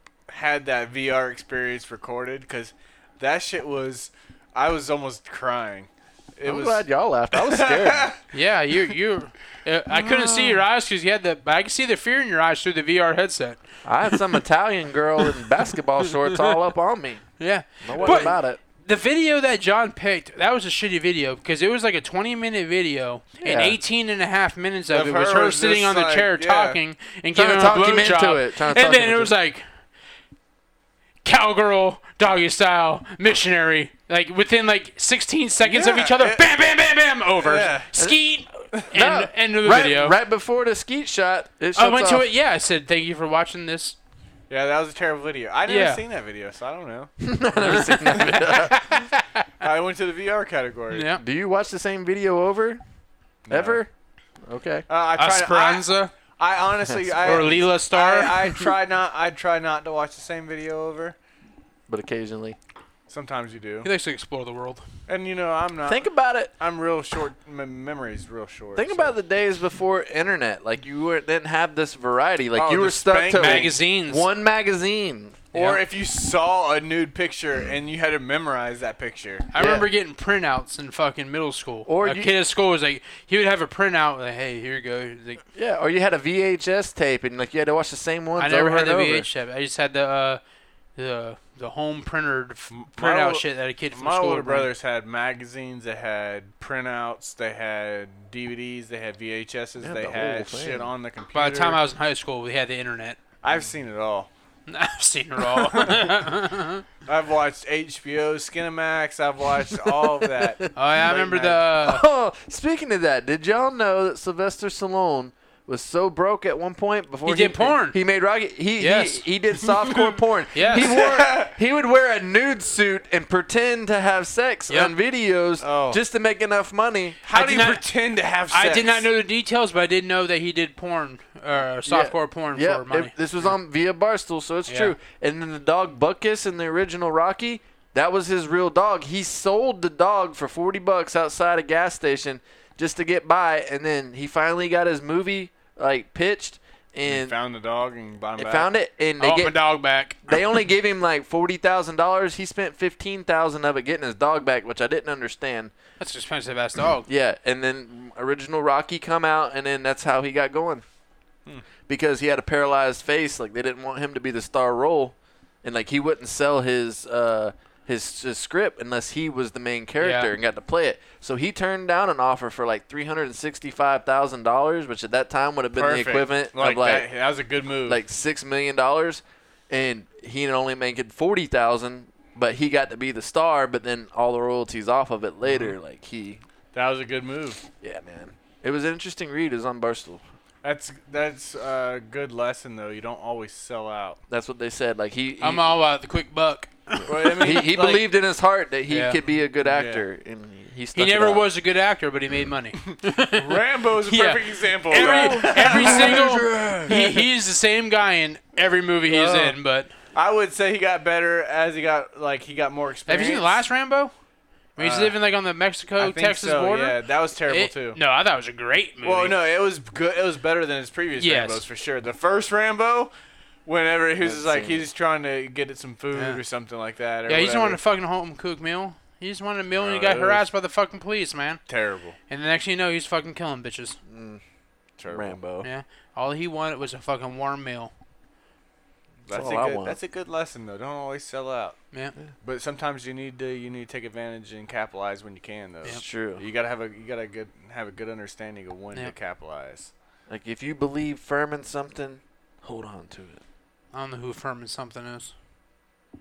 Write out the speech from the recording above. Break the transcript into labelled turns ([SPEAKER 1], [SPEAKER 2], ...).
[SPEAKER 1] had that VR experience recorded because that shit was. I was almost crying. It
[SPEAKER 2] I'm
[SPEAKER 1] was.
[SPEAKER 2] glad y'all laughed. I was scared.
[SPEAKER 3] Yeah, you you. Uh, I couldn't see your
[SPEAKER 2] Ah.
[SPEAKER 3] eyes because you had the. But I could see the fear in your eyes through the VR headset.
[SPEAKER 2] I had some Italian girl in basketball shorts all up on me.
[SPEAKER 3] Yeah,
[SPEAKER 2] No what
[SPEAKER 3] But-
[SPEAKER 2] about it?
[SPEAKER 3] the video that John picked that was a shitty video because it was like a 20 minute video
[SPEAKER 2] Yeah.
[SPEAKER 3] and 18 and a half minutes of,
[SPEAKER 1] Of
[SPEAKER 3] it was
[SPEAKER 1] her
[SPEAKER 3] her
[SPEAKER 1] just
[SPEAKER 3] sitting on the
[SPEAKER 1] like-
[SPEAKER 3] chair
[SPEAKER 1] yeah.
[SPEAKER 3] talking and
[SPEAKER 2] Trying
[SPEAKER 3] giving
[SPEAKER 2] to
[SPEAKER 3] him a
[SPEAKER 2] talk him into
[SPEAKER 3] blowjob.
[SPEAKER 2] it, trying to talk
[SPEAKER 3] And
[SPEAKER 2] him
[SPEAKER 3] then it
[SPEAKER 2] into
[SPEAKER 3] was
[SPEAKER 2] it.
[SPEAKER 3] like cowgirl doggy style missionary like within like 16 seconds of
[SPEAKER 1] Yeah,
[SPEAKER 3] each other
[SPEAKER 1] it-
[SPEAKER 3] bam bam bam bam over
[SPEAKER 1] Yeah.
[SPEAKER 3] skeet and
[SPEAKER 2] No,
[SPEAKER 3] end of the
[SPEAKER 2] right,
[SPEAKER 3] video
[SPEAKER 2] right before the skeet shot, it
[SPEAKER 3] I
[SPEAKER 2] shuts
[SPEAKER 3] went
[SPEAKER 2] off.
[SPEAKER 3] to it yeah I said thank you for watching this
[SPEAKER 1] yeah, that was a terrible video. I never
[SPEAKER 3] Yeah.
[SPEAKER 1] seen that video, so I don't know.
[SPEAKER 2] Never seen that video.
[SPEAKER 1] I went to the VR category.
[SPEAKER 3] yeah
[SPEAKER 2] Do you watch the same video over? Ever? Okay.
[SPEAKER 1] Uh, I tried.
[SPEAKER 3] Esperanza
[SPEAKER 1] I, I honestly. I,
[SPEAKER 3] or Leela Star
[SPEAKER 1] I, I try not. I try not to watch the same video over.
[SPEAKER 2] But occasionally.
[SPEAKER 1] Sometimes you do.
[SPEAKER 3] He likes to explore the world.
[SPEAKER 1] And you know,
[SPEAKER 3] Uh,
[SPEAKER 1] I'm not.
[SPEAKER 2] Think about it.
[SPEAKER 1] I'm real short. My memory's real short.
[SPEAKER 2] Think
[SPEAKER 1] so-
[SPEAKER 2] about the days before internet. Like you weren't, didn't have this variety. Like
[SPEAKER 1] Oh,
[SPEAKER 2] you were
[SPEAKER 1] the
[SPEAKER 2] stuck
[SPEAKER 1] spank
[SPEAKER 2] to
[SPEAKER 3] magazines.
[SPEAKER 2] one magazine.
[SPEAKER 1] Or
[SPEAKER 3] Yeah.
[SPEAKER 1] if you saw a nude picture and you had to memorize that picture.
[SPEAKER 3] I
[SPEAKER 2] Yeah.
[SPEAKER 3] remember getting printouts in fucking middle school.
[SPEAKER 2] Or
[SPEAKER 3] a
[SPEAKER 2] you-
[SPEAKER 3] kid at school was like, he would have a printout like, "Hey, here you go." He's Like,
[SPEAKER 2] Yeah, or you had a VHS tape and like you had to watch the same ones
[SPEAKER 3] I never
[SPEAKER 2] over
[SPEAKER 3] had the
[SPEAKER 2] and over.
[SPEAKER 3] VH tape. I just had the uh, the the home printer
[SPEAKER 1] My
[SPEAKER 3] printout
[SPEAKER 1] ol-
[SPEAKER 3] shit that a kid from
[SPEAKER 1] My
[SPEAKER 3] school.
[SPEAKER 1] older
[SPEAKER 3] would bring.
[SPEAKER 1] brothers had magazines. They had printouts. They had DVDs. They had VHSs.
[SPEAKER 2] Yeah,
[SPEAKER 1] they
[SPEAKER 2] the whole
[SPEAKER 1] had
[SPEAKER 2] thing.
[SPEAKER 1] shit on the computer.
[SPEAKER 3] By the time I was in high school, we had the internet.
[SPEAKER 1] I've seen it all.
[SPEAKER 3] I've seen it all. Oh,
[SPEAKER 1] I've watched HBO, Skinamax. I've watched all of that.
[SPEAKER 3] Oh, yeah, I
[SPEAKER 1] Late
[SPEAKER 3] remember
[SPEAKER 1] night.
[SPEAKER 3] the.
[SPEAKER 2] Oh, speaking of that, did y'all know that Sylvester Stallone was so broke at one point before
[SPEAKER 3] He did porn.
[SPEAKER 2] He made Rocky. He
[SPEAKER 3] Yes.
[SPEAKER 2] he, he did softcore porn.
[SPEAKER 3] Yes.
[SPEAKER 2] He wore he would wear a nude suit and pretend to have sex
[SPEAKER 3] Yep.
[SPEAKER 2] on videos
[SPEAKER 1] Oh.
[SPEAKER 2] just to make enough money.
[SPEAKER 1] How
[SPEAKER 3] I
[SPEAKER 1] do
[SPEAKER 3] did
[SPEAKER 1] you
[SPEAKER 3] not-
[SPEAKER 1] pretend to have sex?
[SPEAKER 3] I did not know the details, but I did know that he did porn, uh, softcore porn
[SPEAKER 2] Yeah,
[SPEAKER 3] for money.
[SPEAKER 2] it- this was on via Barstool, so it's
[SPEAKER 3] Yeah.
[SPEAKER 2] true. And then the dog Buckus in the original Rocky, that was his real dog. He sold the dog for forty bucks outside a gas station just to get by, and then he finally got his movie like pitched
[SPEAKER 1] You
[SPEAKER 2] and found,
[SPEAKER 1] found the dog and bought him back.
[SPEAKER 2] it. And
[SPEAKER 3] I
[SPEAKER 2] they
[SPEAKER 3] want my
[SPEAKER 2] get,
[SPEAKER 3] dog back.
[SPEAKER 2] they only gave him like forty thousand dollars. He spent fifteen thousand of it getting his dog back, which I didn't understand.
[SPEAKER 3] That's an expensive ass dog.
[SPEAKER 2] Yeah, and then original Rocky come out, and then that's how he got going.
[SPEAKER 1] Hmm.
[SPEAKER 2] Because he had a paralyzed face, like they didn't want him to be the star role, and like he wouldn't sell his uh, his, his script unless he was the main character
[SPEAKER 3] Yeah.
[SPEAKER 2] and got to play it. So he turned down an offer for like three hundred and sixty five thousand dollars, which at that time would have been
[SPEAKER 1] Perfect.
[SPEAKER 2] the equivalent
[SPEAKER 1] like
[SPEAKER 2] of like
[SPEAKER 1] that, that was a good move.
[SPEAKER 2] like six million dollars, and he had only making forty thousand. But he got to be the star, but then all the royalties off of it later,
[SPEAKER 1] Mm-hmm.
[SPEAKER 2] like he
[SPEAKER 1] that was a good move.
[SPEAKER 2] yeah, man. It was an interesting read. It was on Barstool.
[SPEAKER 1] That's that's a good lesson though. You don't always sell out.
[SPEAKER 2] That's what they said. Like he, he,
[SPEAKER 3] I'm all about the quick buck.
[SPEAKER 1] Well, I mean,
[SPEAKER 2] he, he
[SPEAKER 1] like,
[SPEAKER 2] believed in his heart that he
[SPEAKER 3] Yeah.
[SPEAKER 2] could be a good actor, and he
[SPEAKER 3] He
[SPEAKER 2] stuck it
[SPEAKER 3] never
[SPEAKER 2] out.
[SPEAKER 3] was a good actor, but he made money.
[SPEAKER 1] Rambo's a
[SPEAKER 3] Yeah.
[SPEAKER 1] perfect example.
[SPEAKER 3] every
[SPEAKER 1] right?
[SPEAKER 3] every single he, he's the same guy in every movie he's
[SPEAKER 1] Oh.
[SPEAKER 3] in. But
[SPEAKER 1] I would say he got better as he got like he got more
[SPEAKER 3] have
[SPEAKER 1] experience.
[SPEAKER 3] you seen the last Rambo? When he's
[SPEAKER 1] Uh,
[SPEAKER 3] living like on the
[SPEAKER 1] I
[SPEAKER 3] Mexico
[SPEAKER 1] think
[SPEAKER 3] Texas
[SPEAKER 1] so,
[SPEAKER 3] border.
[SPEAKER 1] Yeah, that was terrible
[SPEAKER 3] It-
[SPEAKER 1] too.
[SPEAKER 3] No, I thought it was a great movie.
[SPEAKER 1] Well, no, it was good. It was better than his previous
[SPEAKER 3] Yes.
[SPEAKER 1] Rambo's for sure. The first Rambo, whenever he was just like
[SPEAKER 2] seen
[SPEAKER 1] he's trying to get at some food
[SPEAKER 3] Yeah.
[SPEAKER 1] or something like that. Or
[SPEAKER 3] Yeah, he just wanted
[SPEAKER 1] whatever.
[SPEAKER 3] a fucking home cooked meal. He just wanted a meal and he
[SPEAKER 1] Bro,
[SPEAKER 3] got
[SPEAKER 1] it was-
[SPEAKER 3] harassed by the fucking police, man.
[SPEAKER 1] terrible.
[SPEAKER 3] And the next thing you know, he's fucking killing bitches.
[SPEAKER 1] Terrible.
[SPEAKER 2] Rambo.
[SPEAKER 3] Yeah. All he wanted was a fucking warm meal.
[SPEAKER 1] That's,
[SPEAKER 2] all
[SPEAKER 1] a
[SPEAKER 2] I
[SPEAKER 1] good,
[SPEAKER 2] want.
[SPEAKER 1] that's a good lesson though. Don't always sell out.
[SPEAKER 3] Yeah.
[SPEAKER 1] But sometimes you need to you need to take advantage and capitalize when you can though.
[SPEAKER 3] Yeah.
[SPEAKER 2] It's true.
[SPEAKER 1] You gotta have a you gotta good have a good understanding of when
[SPEAKER 3] Yeah.
[SPEAKER 1] to capitalize.
[SPEAKER 2] Like if you believe firm in something, hold on to it.
[SPEAKER 3] I don't know who Furman something is.